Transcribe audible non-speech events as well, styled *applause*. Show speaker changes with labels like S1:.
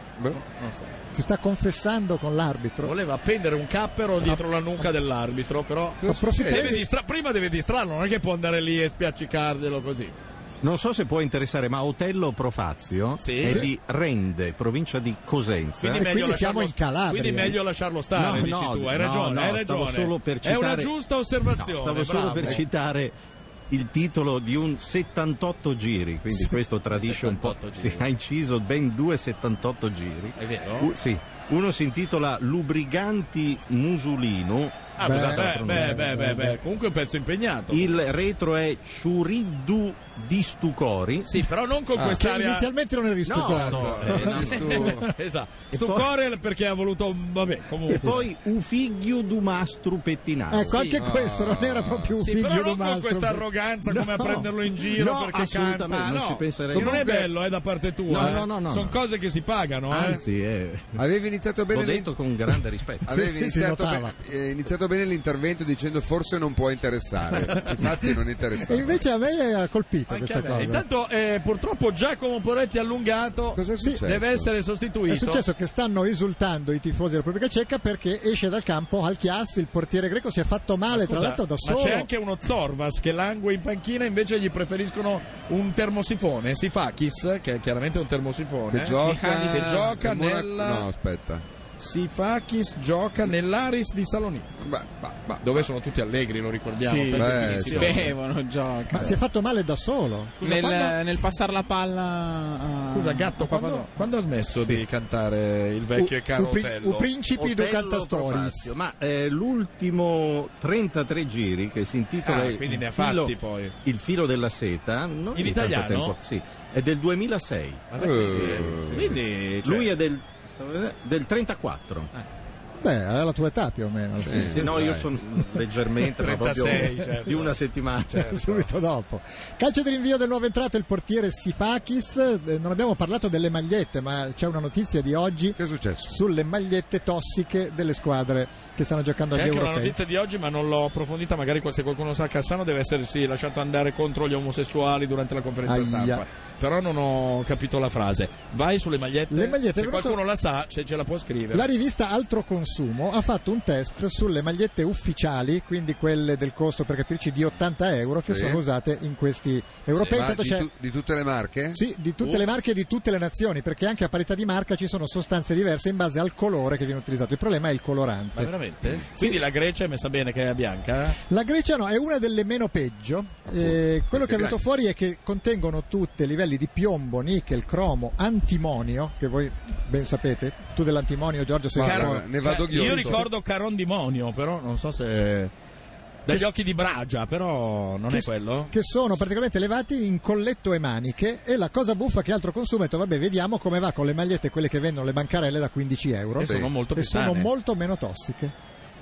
S1: Boh,
S2: Non so.
S3: Si sta confessando con l'arbitro.
S2: Voleva appendere un cappero dietro la nuca dell'arbitro, però
S3: Approfittavi
S2: deve
S3: di-
S2: distra- prima deve distrarlo, non è che può andare lì e spiaccicarglielo così.
S4: Non so se può interessare, ma Otello Profazio
S2: Sì.
S4: è
S2: Sì.
S4: di Rende, provincia di Cosenza.
S2: Quindi,
S3: E
S2: meglio
S3: Eh, quindi siamo
S2: lasciarlo-
S3: in Calabria.
S2: quindi meglio lasciarlo stare,
S4: No,
S2: dici
S4: no,
S2: tu. Hai ragione,
S4: no, no,
S2: hai
S4: stavo
S2: ragione.
S4: solo per
S2: È una
S4: citare-
S2: giusta
S4: No,
S2: osservazione.
S4: stavo solo
S2: bravo.
S4: per citare il titolo di un 78 giri, quindi questo tradisce un po'.
S2: 78
S4: Sì,
S2: giri.
S4: ha inciso ben due 78 giri.
S2: È vero?
S4: U- sì. Uno si intitola Lubriganti Musulino.
S2: Ah,
S3: Beh,
S2: beh,
S4: Scusate la
S2: beh, beh,
S4: pronuncia.
S2: beh, beh, beh, comunque è un pezzo impegnato.
S4: Il retro è Ciuriddu di Stucori.
S2: Sì, però non con
S3: Ah, che
S2: quest'area.
S3: inizialmente non eri stuccato.
S4: no, eh, no.
S2: *laughs* esatto.
S4: E
S2: Sto
S4: poi-
S2: cuore perché ha voluto. Vabbè, comunque.
S4: E poi Ufiglio Dumastru Pettinato.
S3: Ecco, anche
S1: Ah.
S3: questo non era proprio un
S2: Sì,
S3: figlio
S2: però
S3: di
S2: non con
S3: mastro.
S2: questa arroganza come a
S4: No.
S2: prenderlo in giro
S4: No,
S2: perché canta.
S4: assolutamente, non
S2: no.
S4: ci penserei
S2: non
S4: io.
S2: è bello, eh, da parte tua.
S4: No, no, no, no,
S2: Sono
S4: no.
S2: cose che si pagano, eh.
S4: Anzi, eh,
S1: Avevi iniziato bene
S4: l'ho detto
S1: l'in-
S4: con
S2: *laughs*
S4: grande rispetto.
S1: Avevi
S3: Sì, sì, si
S1: iniziato,
S3: notava.
S1: be- eh, iniziato bene l'intervento dicendo forse non può interessare.
S2: *laughs*
S1: Infatti non
S3: E
S1: interessava.
S3: invece a me ha colpito
S2: Anche a
S3: questa
S2: me.
S3: cosa.
S2: Cioè, Intanto, eh, purtroppo, Giacomo Poretti allungato
S1: Cos'è successo?
S2: deve essere
S3: È
S2: sostituito.
S3: successo che stanno esultando i tifosi della Repubblica Ceca perché esce dal campo Alchias, il portiere greco, si è fatto male, tra
S2: Scusa,
S3: l'altro da
S2: Ma
S3: solo.
S2: c'è anche uno Zorvas che langue in panchina, invece gli preferiscono un termosifone. Sifakis, che è chiaramente un termosifone.
S1: Eh? Che gioca,
S2: Michalis- che gioca
S1: Monaco-
S2: nel.
S1: No, aspetta.
S2: Sifakis gioca nell'Aris di Salonico. Dove sono tutti allegri, lo ricordiamo.
S5: Sì,
S2: perché
S5: beh,
S2: si
S5: sì.
S2: bevono,
S5: giocano.
S3: Ma si è fatto male da solo.
S5: nel, passare la palla ah, a...
S2: Scusa, gatto, quando,
S5: a Papadopoulos.
S2: quando ha smesso di cantare il vecchio e caro Otello?
S4: Otello Propazio, Ma eh, l'ultimo 33 giri che si intitola
S2: Ah,
S4: il
S2: quindi ne ha fatti
S4: filo-
S2: poi.
S4: Il filo della seta, non
S2: In
S4: di tanto
S2: italiano?
S4: tempo- sì, è del 2006.
S2: Ma cioè. dai, quindi-
S4: Eh,
S2: quindi,
S4: Lui è del, del 34.
S2: Ah,
S3: Beh, è la tua età più o meno. *laughs*
S4: Sì, no, io sono leggermente ma
S2: *laughs*
S4: proprio
S3: 36, certo.
S4: di una settimana.
S2: certo.
S3: Subito dopo. Calcio di rinvio del nuovo entrato, il portiere Sifakis. Eh, Non abbiamo parlato delle magliette, ma c'è una notizia di oggi sulle magliette tossiche delle squadre che stanno giocando
S2: C'è
S3: agli
S2: anche una
S3: europei.
S2: notizia di oggi, ma non l'ho approfondita. Magari se qualcuno sa, Cassano deve essersi lasciato andare contro gli omosessuali durante la conferenza
S3: Aia.
S2: stampa. Però non ho capito la frase. Vai sulle magliette.
S3: Le magliette,
S2: se
S3: è venuto-
S2: qualcuno la sa, ce, ce la può scrivere.
S3: La rivista Altro Consumo ha fatto un test sulle magliette ufficiali, quindi quelle del costo per capirci di 80 euro, che
S1: Sì.
S3: sono usate in questi europei.
S1: Ma
S3: Intanto
S1: di,
S3: c'è
S1: tu- Uh. di tutte le marche?
S3: Sì, di tutte le marche e di tutte le nazioni, perché anche a parità di marca ci sono sostanze diverse in base al colore che viene utilizzato. Il problema è il
S2: Ma
S3: colorante.
S2: veramente? Quindi la Grecia è messa bene che è bianca?
S3: La Grecia no, è una delle meno peggio.
S1: Uh,
S3: Eh, quello che è venuto
S2: grazie.
S3: fuori è che contengono tutte livelli di piombo, nichel, cromo, antimonio, che voi ben sapete. Tu dell'antimonio, Giorgio, sei un po'-
S2: Cioè, Io ricordo Caron Dimonio, però non so se. Dagli occhi di Bragia, però non è quello?
S3: che sono praticamente elevati in colletto e maniche e la cosa buffa che altro consumo è detto, vabbè vediamo come va con le magliette quelle che vendono le bancarelle da 15 euro
S2: E sono molto
S3: E
S2: più
S3: sono
S2: sane.
S3: molto meno tossiche